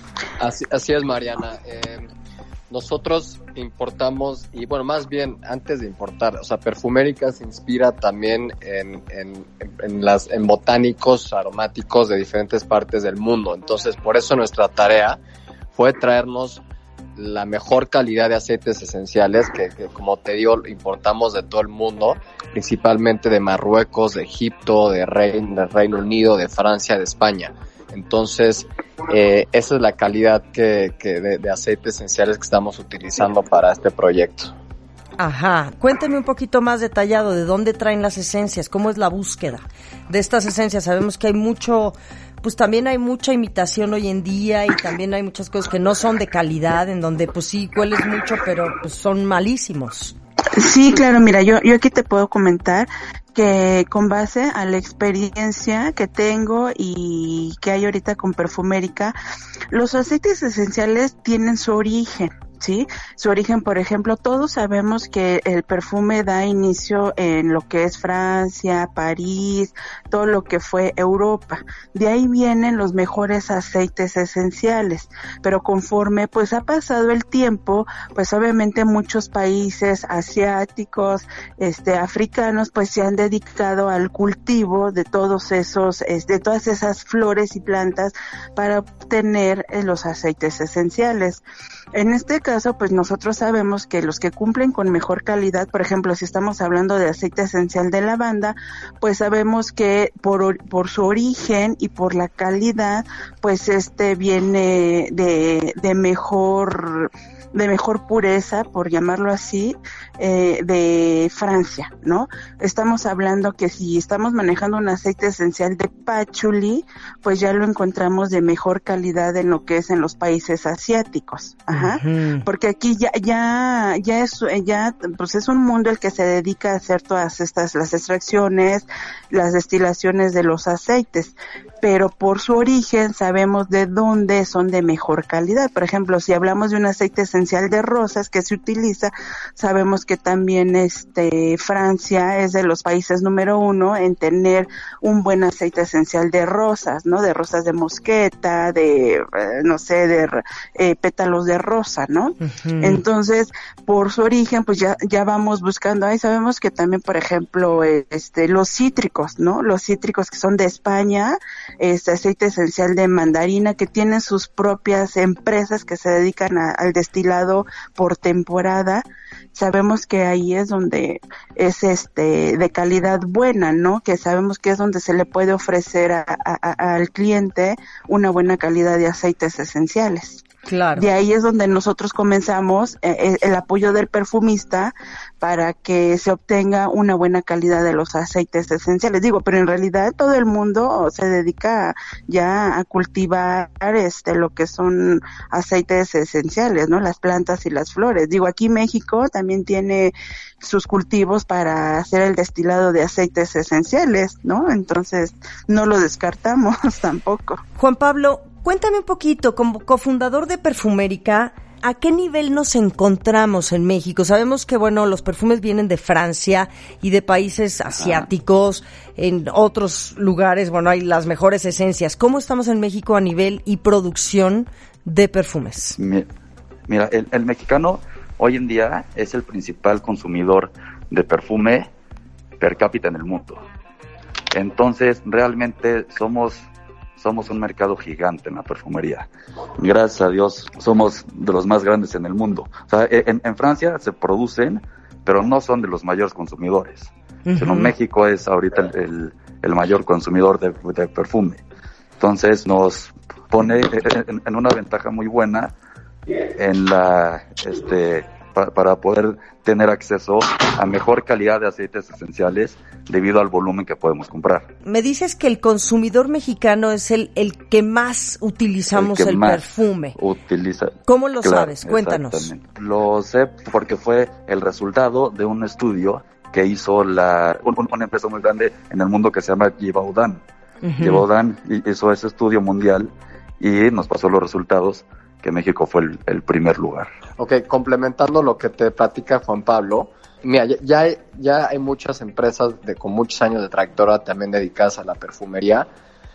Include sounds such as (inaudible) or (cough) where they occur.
Así, así es, Mariana. Eh, nosotros importamos, y bueno, más bien antes de importar, o sea, Perfumérica se inspira también en, en, las, en botánicos aromáticos de diferentes partes del mundo. Entonces, por eso nuestra tarea fue traernos la mejor calidad de aceites esenciales que, como te digo, importamos de todo el mundo, principalmente de Marruecos, de Egipto, de, de Reino Unido, de Francia, de España. Entonces, eh, esa es la calidad que, de, aceites esenciales que estamos utilizando para este proyecto. Ajá, cuénteme un poquito más detallado de dónde traen las esencias, cómo es la búsqueda de estas esencias. Sabemos que hay mucho, pues también hay mucha imitación hoy en día y también hay muchas cosas que no son de calidad, en donde pues sí hueles mucho, pero pues son malísimos. Sí, claro, mira, yo, yo aquí te puedo comentar que con base a la experiencia que tengo y que hay ahorita con Perfumérica, los aceites esenciales tienen su origen, ¿sí? Su origen, por ejemplo, todos sabemos que el perfume da inicio en lo que es Francia, París, todo lo que fue Europa. De ahí vienen los mejores aceites esenciales, pero conforme pues ha pasado el tiempo, pues obviamente muchos países asiáticos, este africanos pues se han dedicado al cultivo de todos esos de todas esas flores y plantas para obtener eh, los aceites esenciales. En este caso, pues nosotros sabemos que los que cumplen con mejor calidad, por ejemplo, si estamos hablando de aceite esencial de lavanda, pues sabemos que por, por su origen y por la calidad, pues este viene de, de mejor de mejor pureza, por llamarlo así, eh, de Francia, ¿no? Estamos hablando que si estamos manejando un aceite esencial de patchouli, pues ya lo encontramos de mejor calidad en lo que es en los países asiáticos, ajá, porque aquí ya ya ya es ya pues es un mundo el que se dedica a hacer todas estas las extracciones, las destilaciones de los aceites, pero por su origen sabemos de dónde son de mejor calidad. Por ejemplo, si hablamos de un aceite esencial de rosas que se utiliza, sabemos que también este Francia es de los países número uno en tener un buen aceite esencial de rosas, ¿no? De rosas de mosqueta, de eh, no sé, de eh, pétalos de rosa, ¿no? Entonces, por su origen, pues ya ya vamos buscando ahí. Sabemos que también, por ejemplo, este los cítricos, ¿no? Los cítricos que son de España este aceite esencial de mandarina que tienen sus propias empresas que se dedican al destilado por temporada sabemos que ahí es donde es este de calidad buena, ¿no? Que sabemos que es donde se le puede ofrecer al cliente una buena calidad de aceites esenciales. Claro. De ahí es donde nosotros comenzamos eh, eh, el apoyo del perfumista para que se obtenga una buena calidad de los aceites esenciales. Digo, pero en realidad todo el mundo se dedica ya a cultivar este lo que son aceites esenciales, ¿no? Las plantas y las flores. Digo, aquí México también tiene sus cultivos para hacer el destilado de aceites esenciales, ¿no? Entonces, no lo descartamos (laughs) tampoco. Juan Pablo, Cuéntame un poquito, como cofundador de Perfumérica, ¿a qué nivel nos encontramos en México? Sabemos que, bueno, los perfumes vienen de Francia y de países asiáticos, en otros lugares, bueno, hay las mejores esencias. ¿Cómo estamos en México a nivel y producción de perfumes? Mira, el, el mexicano hoy en día es el principal consumidor de perfume per cápita en el mundo. Entonces, realmente somos somos un mercado gigante en la perfumería. Gracias a Dios somos de los más grandes en el mundo. O sea, e, en, Francia se producen, pero no son de los mayores consumidores. Sino México es ahorita el, el, mayor consumidor de, perfume. Entonces nos pone en, en, una ventaja muy buena en la este para, poder tener acceso a mejor calidad de aceites esenciales debido al volumen que podemos comprar. Me dices que el consumidor mexicano es el, el que más utilizamos el, perfume. Utiliza. ¿Cómo lo sabes? Cuéntanos. Lo sé porque fue el resultado de un estudio que hizo la, una empresa muy grande en el mundo que se llama Givaudan. Givaudan hizo ese estudio mundial y nos pasó los resultados que México fue el, primer lugar. Ok, complementando lo que te platica Juan Pablo, mira, ya, hay, ya hay muchas empresas de, con muchos años de trayectoria también dedicadas a la perfumería